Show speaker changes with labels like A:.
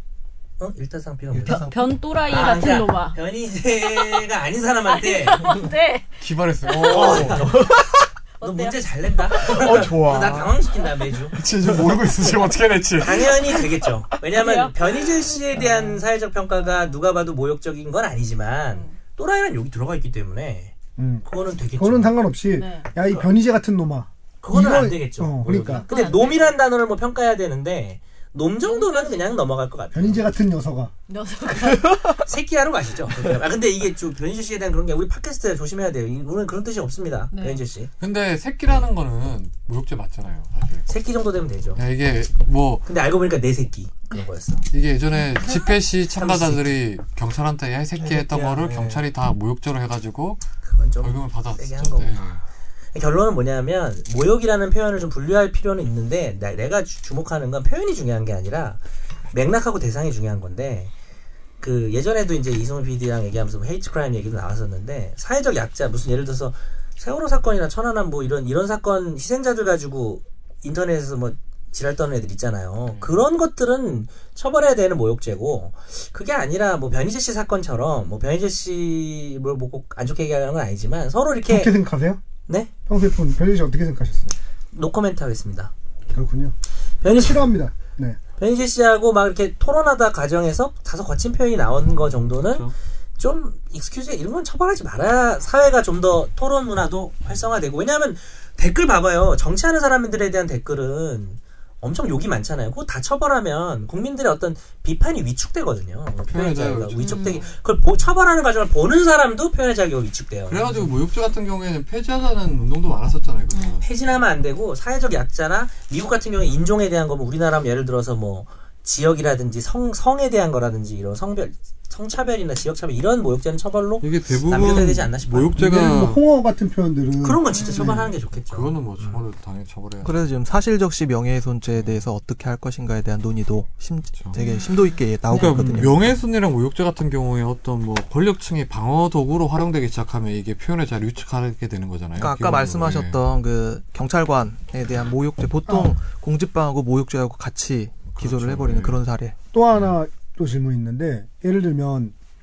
A: 어? 일타상피가 뭐야?
B: 일타상-
C: 변또라이
A: 아,
C: 같은
A: 그러니까
C: 놈아.
A: 변희재가 아닌 사람한테
C: 어때?
D: 기발했어요.
A: 너
C: 어때요?
A: 문제 잘 낸다.
B: 어, 좋아.
A: 나 당황시킨다 매주.
D: 지금 이제 모르고 있어 지금 어떻게 해야 될지.
A: 당연히 되겠죠.
C: 그래요?
A: 왜냐하면 변희재 씨에 대한 사회적 평가가 누가 봐도 모욕적인 건
C: 음.
A: 아니지만 또라이는 여기 들어가 있기 때문에
E: 음.
A: 그거는 되겠죠.
E: 그거는 상관없이
C: 네.
E: 야 이 변희재 같은 놈아.
A: 그거는
E: 이거-
A: 안 되겠죠.
E: 어, 그러니까.
A: 근데 놈이란 단어를 뭐 평가해야 되는데 놈 정도면 그냥 넘어갈 것 같아요.
E: 변희재 같은 녀석아.
C: 녀석.
A: 새끼하러 가시죠. 아 근데 이게 좀 변희재 씨에 대한 그런 게 우리 팟캐스트에 조심해야 돼요. 이- 우리는 그런 뜻이 없습니다.
C: 네.
A: 변희재 씨.
D: 근데 새끼라는 거는 모욕죄 맞잖아요. 사실.
A: 새끼 정도 되면
E: 네.
A: 되죠.
D: 야, 이게 뭐
A: 근데 알고 보니까 내 새끼
C: 네.
A: 그런 거였어.
D: 이게 예전에 집회 시 참가자들이 경찰한테 야이 새끼 했던 거를 경찰이 다 모욕죄로 해가지고
A: 그건 좀
D: 벌금을 받았었죠.
A: 어,
D: 네.
A: 세게 한 거구나. 결론은 뭐냐면 모욕이라는 표현을 좀 분류할 필요는 있는데 나- 내가 주- 주목하는 건 표현이 중요한 게 아니라 맥락하고 대상이 중요한 건데 그 예전에도 이제 이성훈 PD랑 얘기하면서 뭐 헤이트 크라임 얘기도 나왔었는데 사회적 약자 무슨 예를 들어서 세월호 사건이나 천안함 뭐 이런 이런 사건 희생자들 가지고 인터넷에서 뭐 지랄 떠는 애들 있잖아요. 그런 것들은 처벌해야 되는 모욕죄고 그게 아니라 뭐 변희재 씨 사건처럼 뭐 변희재 씨뭘뭐꼭안 좋게 얘기하는 건 아니지만 서로 이렇게
E: 그렇게 생각하세요?
A: 네?
E: 평소에 분 변희재 어떻게 생각하셨어요?
A: 노코멘트 하겠습니다.
E: 그렇군요.
A: 변희재,
E: 싫어합니다. 네.
A: 변희재 씨하고 막 이렇게 토론하다 과정에서 다소 거친 표현이 나온 거 정도는 좀 익스큐즈 이런 건 처벌하지 말아야 사회가 좀 더 토론 문화도 활성화되고 왜냐하면 댓글 봐봐요 정치하는 사람들에 대한 댓글은 엄청 욕이 많잖아요. 그거 다 처벌하면 국민들의 어떤 비판이 위축되거든요. 표현의 음. 자유가
D: 자유죠.
A: 위축되기 그걸 보- 처벌하는 과정을 보는 사람도 표현의 자유가 위축돼요.
D: 그래가지고 모욕죄 같은 경우에는 폐지하자는 운동도 많았었잖아요. 그동안.
A: 폐진하면 안 되고 사회적 약자나 미국 같은 경우에 인종에 대한 거면 우리나라 면 예를 들어서 뭐 지역이라든지 성 성에 대한 거라든지 이런 성별 성차별이나 지역차별 이런 모욕죄는 처벌로
D: 이게
A: 남겨둬야
D: 대부분
A: 되지 않나 싶어요.
D: 모욕죄가
E: 예를 들어 뭐 홍어 같은 표현들은
A: 그런 건 진짜 처벌하는 게 좋겠죠.
D: 그거는 뭐 저거를 당연히 처벌해야
B: 그래서 지금 사실적시 명예훼손죄에 대해서 어떻게 할 것인가에 대한 논의도 심,
D: 그렇죠.
B: 되게 심도 있게 나오고
D: 그러니까
B: 있거든요.
D: 명예훼손이랑 모욕죄 같은 경우에 어떤 뭐 권력층이 방어 도구로 활용되기 시작하면 이게 표현의 자유를 유축하게 되는 거잖아요.
B: 그러니까 아까
D: 기본적으로.
B: 말씀하셨던 그 경찰관에 대한 모욕죄 보통 공직방하고 모욕죄하고 같이 기소를
D: 그렇죠.
B: 해버리는
D: 네.
B: 어. 그런 사례.
E: 또 하나 또 질문이 있는데 예를 들면